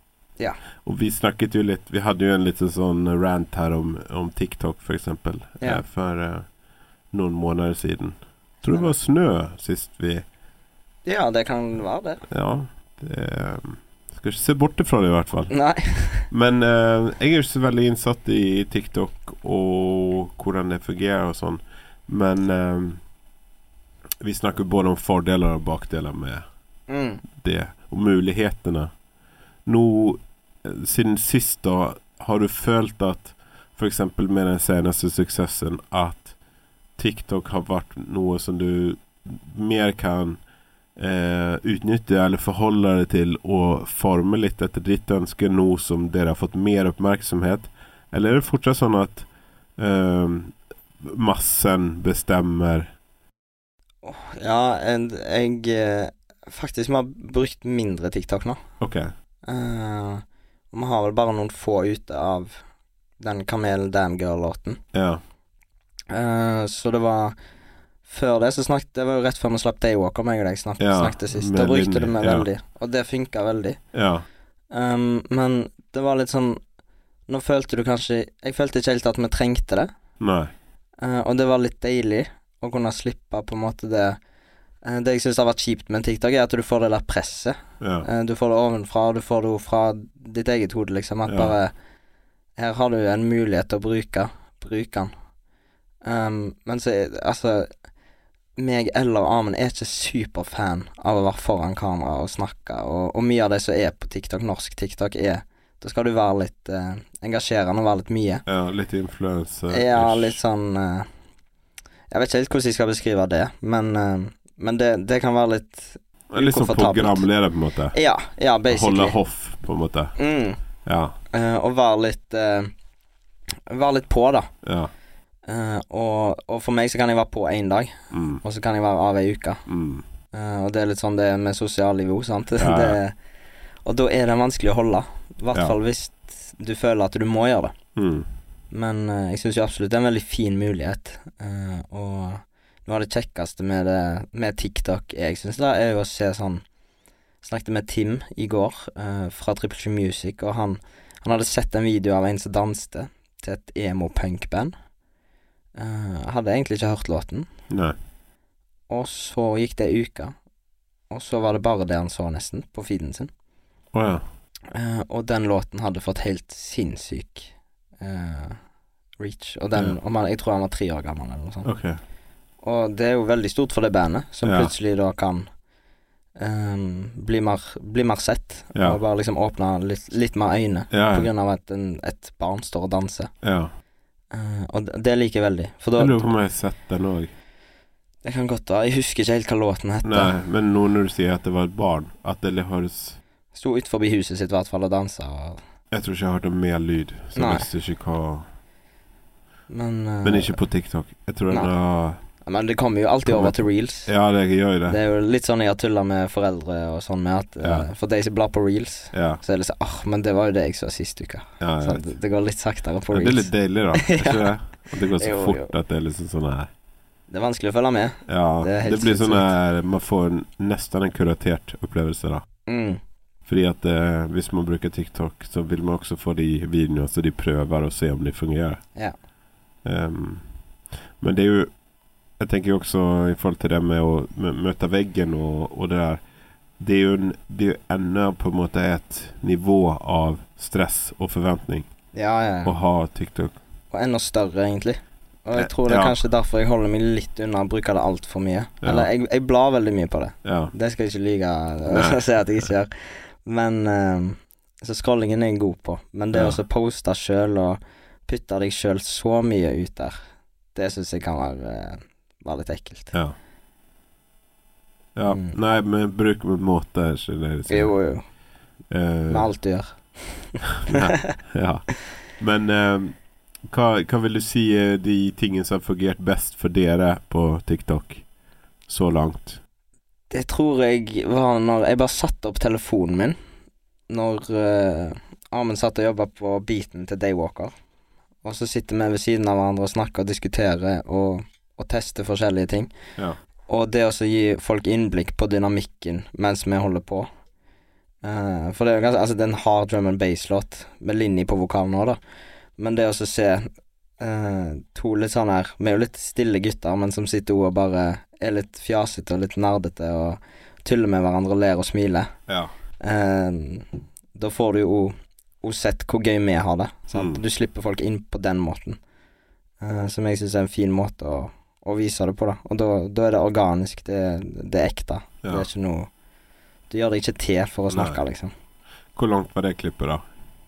Ja. Og vi snakket jo litt Vi hadde jo en liten sånn rant her om, om TikTok, for eksempel. Ja. Eh, for eh, noen måneder siden. Tror det var snø sist vi Ja, det kan være det. Ja, det eh, Skal ikke se bort ifra det, i hvert fall. Nei. Men eh, jeg er jo ikke så veldig innsatt i TikTok og hvordan det fungerer og sånn. Men eh, vi snakker både om fordeler og bakdeler med Mm. det, og mulighetene. Nå, eh, siden sist da, har du følt at f.eks. med den seneste suksessen at TikTok har vært noe som du mer kan eh, utnytte eller forholde deg til og forme litt etter ditt ønske nå som dere har fått mer oppmerksomhet? Eller er det fortsatt sånn at eh, massen bestemmer Ja, en- jeg eh, Faktisk, vi har brukt mindre TikTok nå. OK. Eh, og vi har vel bare noen få ute av den Kamel Damgirl-låten. Ja. Eh, så det var Før det så snakket Det var jo rett før vi slapp Daywalker, meg og deg snakket, Ja, snakket sist. med Da brukte Linni, du meg ja. veldig, og det funka veldig. Ja. Um, men det var litt sånn Nå følte du kanskje Jeg følte ikke helt at vi trengte det, Nei. eh, og det var litt deilig å kunne slippe på en måte det eh, Det jeg syns har vært kjipt med TikTok, er at du får det der presset. Ja. Eh, Du får det ovenfra, og du får det jo fra ditt eget hode, liksom. At Ja. bare Her har du en mulighet til å bruke Bruk den. Um, men så er- Altså meg eller Amund er ikke superfan av å være foran kamera og snakke, og, og mye av det som er på TikTok, norsk TikTok, er Da skal du være litt eh, engasjerende og være litt mye. ja litt influensa. Ja, litt sånn eh, Jeg vet ikke helt hvordan jeg skal beskrive det, men, eh, men det, det kan være litt Litt sånn ukomfortabelt. programleder, på en måte. Ja, ja, Holde basically. hoff, på en måte. Mm. Ja. Eh, og være litt eh, Være litt på, da. Ja. Eh, og, og for meg så kan jeg være på én dag, Mm, og så kan jeg være av ei uke. mm. Eh, og det er litt sånn det er med sosialliv òg, sant. Ja, ja. Det, og da er det vanskelig å holde. I hvert Ja. fall hvis du føler at du må gjøre det. Mm. Men eh, jeg syns jo absolutt det er en veldig fin mulighet. Eh, og noe av det kjekkeste med, det, med TikTok jeg syns, da, er jo å se sånn Snakket med Tim i går eh, fra Triple J Music, og han, han hadde sett en video av en som danste til et emo-punk-band. Eh, hadde egentlig ikke hørt låten. Nei. Og så gikk det ei uke, og så var det bare det han så, nesten, på feeden sin. Å ja. Eh, og den låten hadde fått helt sinnssyk eh, reach. Og den, Ja. om han, jeg tror han var tre år gammel, eller noe sånt. Ok. Og det er jo veldig stort for det bandet, som Ja. plutselig da kan ehm, bli, mer, bli mer sett. Ja. Og bare liksom åpne litt, litt mer øyne, Ja, på ja. grunn av at en, et barn står og danser. ja. Eh, og det, det liker jeg veldig. For da Jeg lurer på om jeg har sett den òg. Det kan godt være. Jeg husker ikke helt hva låten het. Nei, men nå når du sier at det var et barn, at det høres Sto utenfor huset sitt i hvert fall og dansa. Og, Jeg tror ikke jeg har hørt om mer lyd, så Nei. jeg visste ikke hva men, eh, Men ikke på TikTok. Jeg tror Nei. den har men det kommer jo alltid over til reels. Ja, det gjør jo Det det. er jo litt sånn jeg har tulla med foreldre og sånn med at eh, Ja. For de som blar på reels, Ja, så er det sånn Ah, men det var jo det jeg så sist uke. ja jeg Så vet. det, det går litt saktere på Men det er reels. litt deilig, da. Er ikke det? At det går så Jo, jo. fort at det er liksom sånn her Det er vanskelig å følge med. Ja, Det er helt det blir sånn sinnssykt. her Man får en- nesten en kuratert opplevelse, da. Mm. Fordi at eh, hvis man bruker TikTok, så vil man også få de videoene så de prøver å se om de fungerer. Ja. Ehm, men det er jo Jeg tenker jo også i forhold til det med å mø- møte veggen og, og det der Det er jo en- det er jo ennå på en måte et nivå av stress og forventning Ja, ja. å ha TikTok. Og enda større, egentlig. Og jeg tror det Eh, Ja. er kanskje derfor jeg holder meg litt unna å bruke det altfor mye. Ja. Eller jeg, jeg blar veldig mye på det. Ja. Det skal jeg ikke lyve Nei. og si at jeg ikke gjør. Men eh, Så scrollingen er jeg god på. Men det Ja. å så poste sjøl og putte deg sjøl så mye ut der, det syns jeg kan være, eh, være litt ekkelt. Ja. ja. Mm. Nei, men bruk med måte, ikke det liksom. Jo, jo. Eh, Med alt du gjør. Nei, ja. Men eh, hva, hva vil du si er de tingene som har fungert best for dere på TikTok så langt? Det tror jeg var når jeg bare satte opp telefonen min Når eh, Amund satt og jobba på beaten til Daywalker. Og så sitter vi ved siden av hverandre og snakker og diskuterer og, og tester forskjellige ting. Ja. Og det å så gi folk innblikk på dynamikken mens vi holder på. Eh, for det er jo ganske Altså, det er en hard drum and bass-låt med Linni på vokalen nå, da. Men det å så se eh, to litt sånn her Vi er jo litt stille gutter, men som sitter og bare er litt fjasete og litt nerdete og tuller med hverandre og ler og smiler. Ja. Eh, da får du jo òg sett hvor gøy vi har det. Sant? Mm. Du slipper folk inn på den måten, eh, som jeg syns er en fin måte å, å vise det på, da. Og da, da er det organisk, det, er- det er ekte. Det ja. er ikke noe Du gjør deg ikke til for å Nei. snakke, liksom. Hvor langt var det klippet, da?